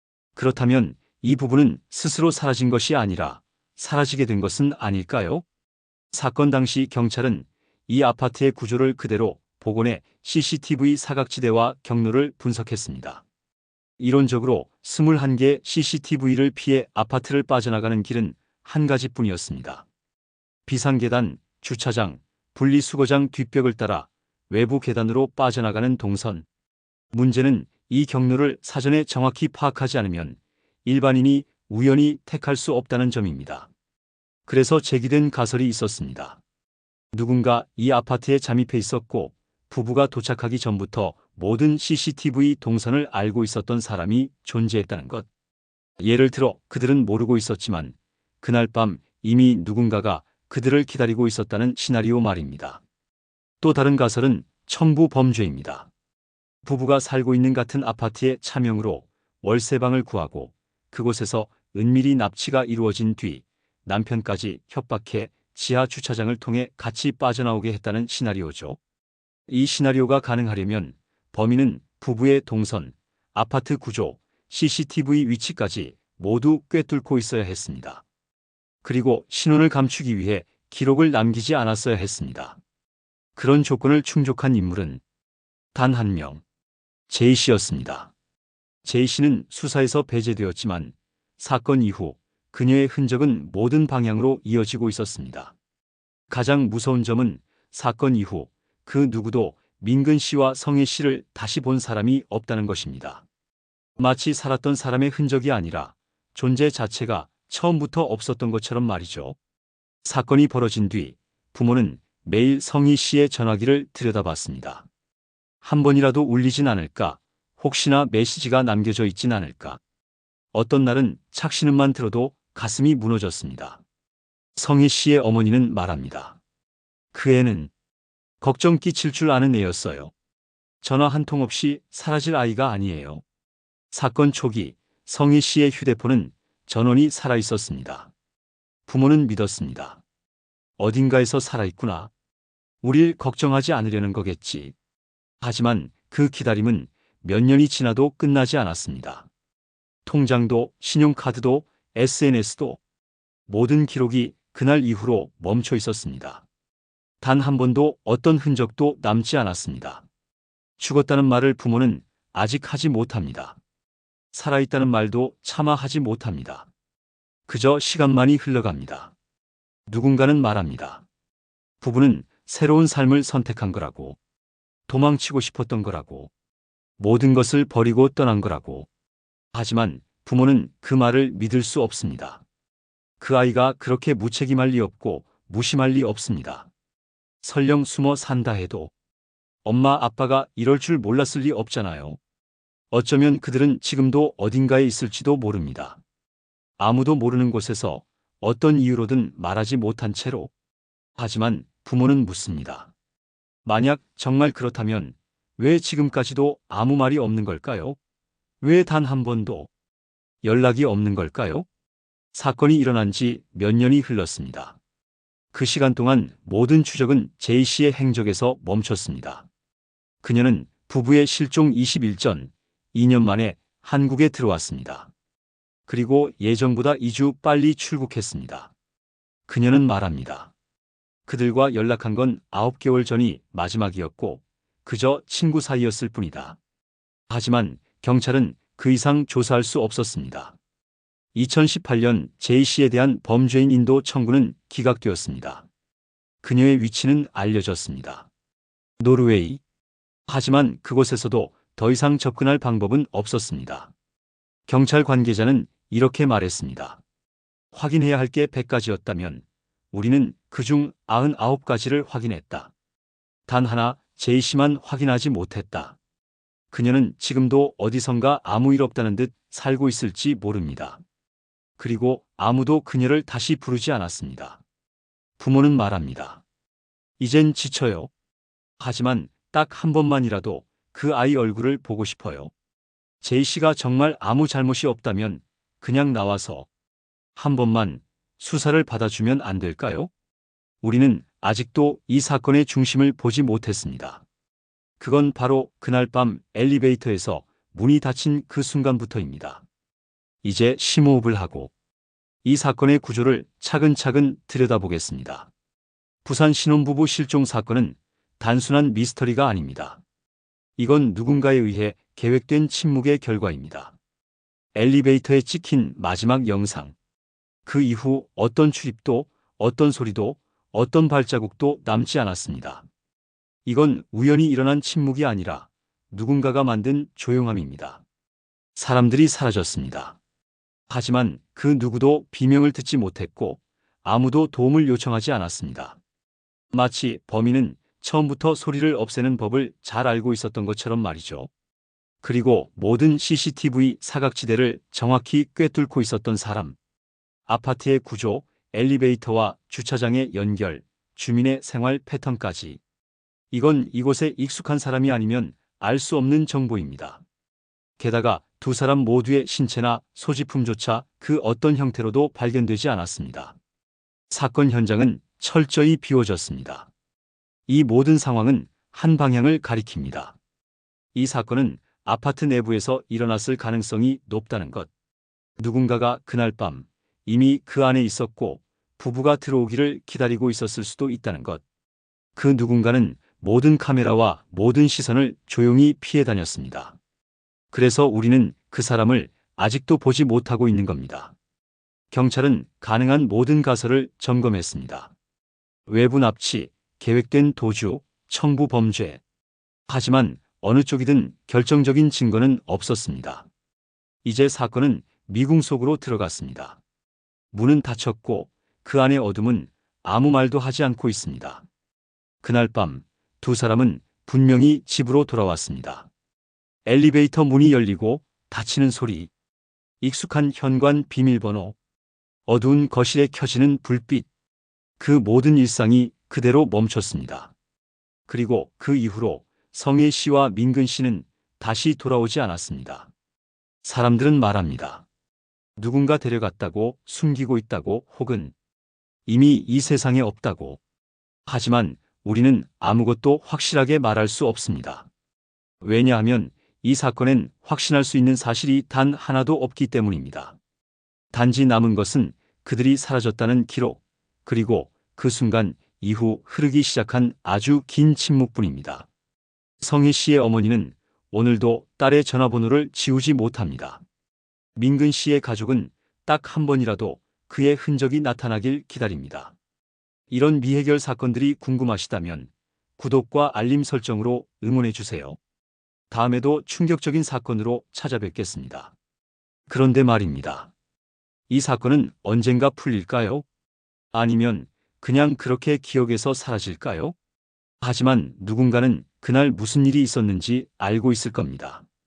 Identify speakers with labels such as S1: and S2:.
S1: 그렇다면 이 부부는 스스로 사라진 것이 아니라 사라지게 된 것은 아닐까요? 사건 당시 경찰은 이 아파트의 구조를 그대로 복원해 CCTV 사각지대와 경로를 분석했습니다. 이론적으로 21개 CCTV를 피해 아파트를 빠져나가는 길은 한 가지뿐이었습니다. 비상계단, 주차장, 분리수거장 뒷벽을 따라 외부 계단으로 빠져나가는 동선. 문제는 이 경로를 사전에 정확히 파악하지 않으면 일반인이 우연히 택할 수 없다는 점입니다. 그래서 제기된 가설이 있었습니다. 누군가 이 아파트에 잠입해 있었고 부부가 도착하기 전부터 모든 CCTV 동선을 알고 있었던 사람이 존재했다는 것. 예를 들어 그들은 모르고 있었지만 그날 밤 이미 누군가가 그들을 기다리고 있었다는 시나리오 말입니다. 또 다른 가설은 첨부 범죄입니다. 부부가 살고 있는 같은 아파트의 차명으로 월세방을 구하고 그곳에서 은밀히 납치가 이루어진 뒤 남편까지 협박해 지하 주차장을 통해 같이 빠져나오게 했다는 시나리오죠. 이 시나리오가 가능하려면 범인은 부부의 동선, 아파트 구조, CCTV 위치까지 모두 꿰뚫고 있어야 했습니다. 그리고 신원을 감추기 위해 기록을 남기지 않았어야 했습니다. 그런 조건을 충족한 인물은 단 한 명, 제이 씨였습니다. 제이 씨는 수사에서 배제되었지만 사건 이후 그녀의 흔적은 모든 방향으로 이어지고 있었습니다. 가장 무서운 점은 사건 이후 그 누구도 민근 씨와 성혜 씨를 다시 본 사람이 없다는 것입니다. 마치 살았던 사람의 흔적이 아니라 존재 자체가 처음부터 없었던 것처럼 말이죠. 사건이 벌어진 뒤 부모는 매일 성희 씨의 전화기를 들여다봤습니다. 한 번이라도 울리진 않을까, 혹시나 메시지가 남겨져 있진 않을까. 어떤 날은 착신음만 들어도 가슴이 무너졌습니다. 성희 씨의 어머니는 말합니다. 그 애는 걱정 끼칠 줄 아는 애였어요. 전화 한 통 없이 사라질 아이가 아니에요. 사건 초기 성희 씨의 휴대폰은 전원이 살아 있었습니다. 부모는 믿었습니다. 어딘가에서 살아있구나. 우릴 걱정하지 않으려는 거겠지. 하지만 그 기다림은 몇 년이 지나도 끝나지 않았습니다. 통장도 신용카드도 SNS도 모든 기록이 그날 이후로 멈춰 있었습니다. 단 한 번도 어떤 흔적도 남지 않았습니다. 죽었다는 말을 부모는 아직 하지 못합니다. 살아있다는 말도 차마 하지 못합니다. 그저 시간만이 흘러갑니다. 누군가는 말합니다. 부부는 새로운 삶을 선택한 거라고. 도망치고 싶었던 거라고. 모든 것을 버리고 떠난 거라고. 하지만 부모는 그 말을 믿을 수 없습니다. 그 아이가 그렇게 무책임할 리 없고 무심할 리 없습니다. 설령 숨어 산다 해도 엄마 아빠가 이럴 줄 몰랐을 리 없잖아요. 어쩌면 그들은 지금도 어딘가에 있을지도 모릅니다. 아무도 모르는 곳에서 어떤 이유로든 말하지 못한 채로 하지만 부모는 묻습니다. 만약 정말 그렇다면 왜 지금까지도 아무 말이 없는 걸까요? 왜 단 한 번도 연락이 없는 걸까요? 사건이 일어난 지 몇 년이 흘렀습니다. 그 시간 동안 모든 추적은 제이 씨의 행적에서 멈췄습니다. 그녀는 부부의 실종 20일 전 2년 만에 한국에 들어왔습니다. 그리고 예정보다 2주 빨리 출국했습니다. 그녀는 말합니다. 그들과 연락한 건 9개월 전이 마지막이었고 그저 친구 사이였을 뿐이다. 하지만 경찰은 그 이상 조사할 수 없었습니다. 2018년 제이 씨에 대한 범죄인 인도 청구는 기각되었습니다. 그녀의 위치는 알려졌습니다. 노르웨이. 하지만 그곳에서도 더 이상 접근할 방법은 없었습니다. 경찰 관계자는 이렇게 말했습니다. 확인해야 할 게 100가지였다면 우리는 그중 99가지를 확인했다. 단 하나 제이 씨만 확인하지 못했다. 그녀는 지금도 어디선가 아무 일 없다는 듯 살고 있을지 모릅니다. 그리고 아무도 그녀를 다시 부르지 않았습니다. 부모는 말합니다. 이젠 지쳐요. 하지만 딱 한 번만이라도 그 아이 얼굴을 보고 싶어요. 제이 씨가 정말 아무 잘못이 없다면 그냥 나와서 한 번만 수사를 받아주면 안 될까요? 우리는 아직도 이 사건의 중심을 보지 못했습니다. 그건 바로 그날 밤 엘리베이터에서 문이 닫힌 그 순간부터입니다. 이제 심호흡을 하고 이 사건의 구조를 차근차근 들여다보겠습니다. 부산 신혼부부 실종 사건은 단순한 미스터리가 아닙니다. 이건 누군가에 의해 계획된 침묵의 결과입니다. 엘리베이터에 찍힌 마지막 영상. 그 이후 어떤 출입도, 어떤 소리도, 어떤 발자국도 남지 않았습니다. 이건 우연히 일어난 침묵이 아니라 누군가가 만든 조용함입니다. 사람들이 사라졌습니다. 하지만 그 누구도 비명을 듣지 못했고 아무도 도움을 요청하지 않았습니다. 마치 범인은 처음부터 소리를 없애는 법을 잘 알고 있었던 것처럼 말이죠. 그리고 모든 CCTV 사각지대를 정확히 꿰뚫고 있었던 사람. 아파트의 구조, 엘리베이터와 주차장의 연결, 주민의 생활 패턴까지. 이건 이곳에 익숙한 사람이 아니면 알 수 없는 정보입니다. 게다가 두 사람 모두의 신체나 소지품조차 그 어떤 형태로도 발견되지 않았습니다. 사건 현장은 철저히 비워졌습니다. 이 모든 상황은 한 방향을 가리킵니다. 이 사건은 아파트 내부에서 일어났을 가능성이 높다는 것. 누군가가 그날 밤 이미 그 안에 있었고 부부가 들어오기를 기다리고 있었을 수도 있다는 것. 그 누군가는 모든 카메라와 모든 시선을 조용히 피해 다녔습니다. 그래서 우리는 그 사람을 아직도 보지 못하고 있는 겁니다. 경찰은 가능한 모든 가설을 점검했습니다. 외부 납치, 계획된 도주, 청부 범죄. 하지만 어느 쪽이든 결정적인 증거는 없었습니다. 이제 사건은 미궁 속으로 들어갔습니다. 문은 닫혔고 그 안의 어둠은 아무 말도 하지 않고 있습니다. 그날 밤 두 사람은 분명히 집으로 돌아왔습니다. 엘리베이터 문이 열리고 닫히는 소리, 익숙한 현관 비밀번호, 어두운 거실에 켜지는 불빛, 그 모든 일상이 그대로 멈췄습니다. 그리고 그 이후로 성혜 씨와 민근 씨는 다시 돌아오지 않았습니다. 사람들은 말합니다. 누군가 데려갔다고 숨기고 있다고 혹은 이미 이 세상에 없다고. 하지만 우리는 아무것도 확실하게 말할 수 없습니다. 왜냐하면 이 사건엔 확신할 수 있는 사실이 단 하나도 없기 때문입니다. 단지 남은 것은 그들이 사라졌다는 기록, 그리고 그 순간 이후 흐르기 시작한 아주 긴 침묵뿐입니다. 성희 씨의 어머니는 오늘도 딸의 전화번호를 지우지 못합니다. 민근 씨의 가족은 딱 한 번이라도 그의 흔적이 나타나길 기다립니다. 이런 미해결 사건들이 궁금하시다면 구독과 알림 설정으로 응원해 주세요. 다음에도 충격적인 사건으로 찾아뵙겠습니다. 그런데 말입니다. 이 사건은 언젠가 풀릴까요? 아니면 그냥 그렇게 기억에서 사라질까요? 하지만 누군가는 그날 무슨 일이 있었는지 알고 있을 겁니다.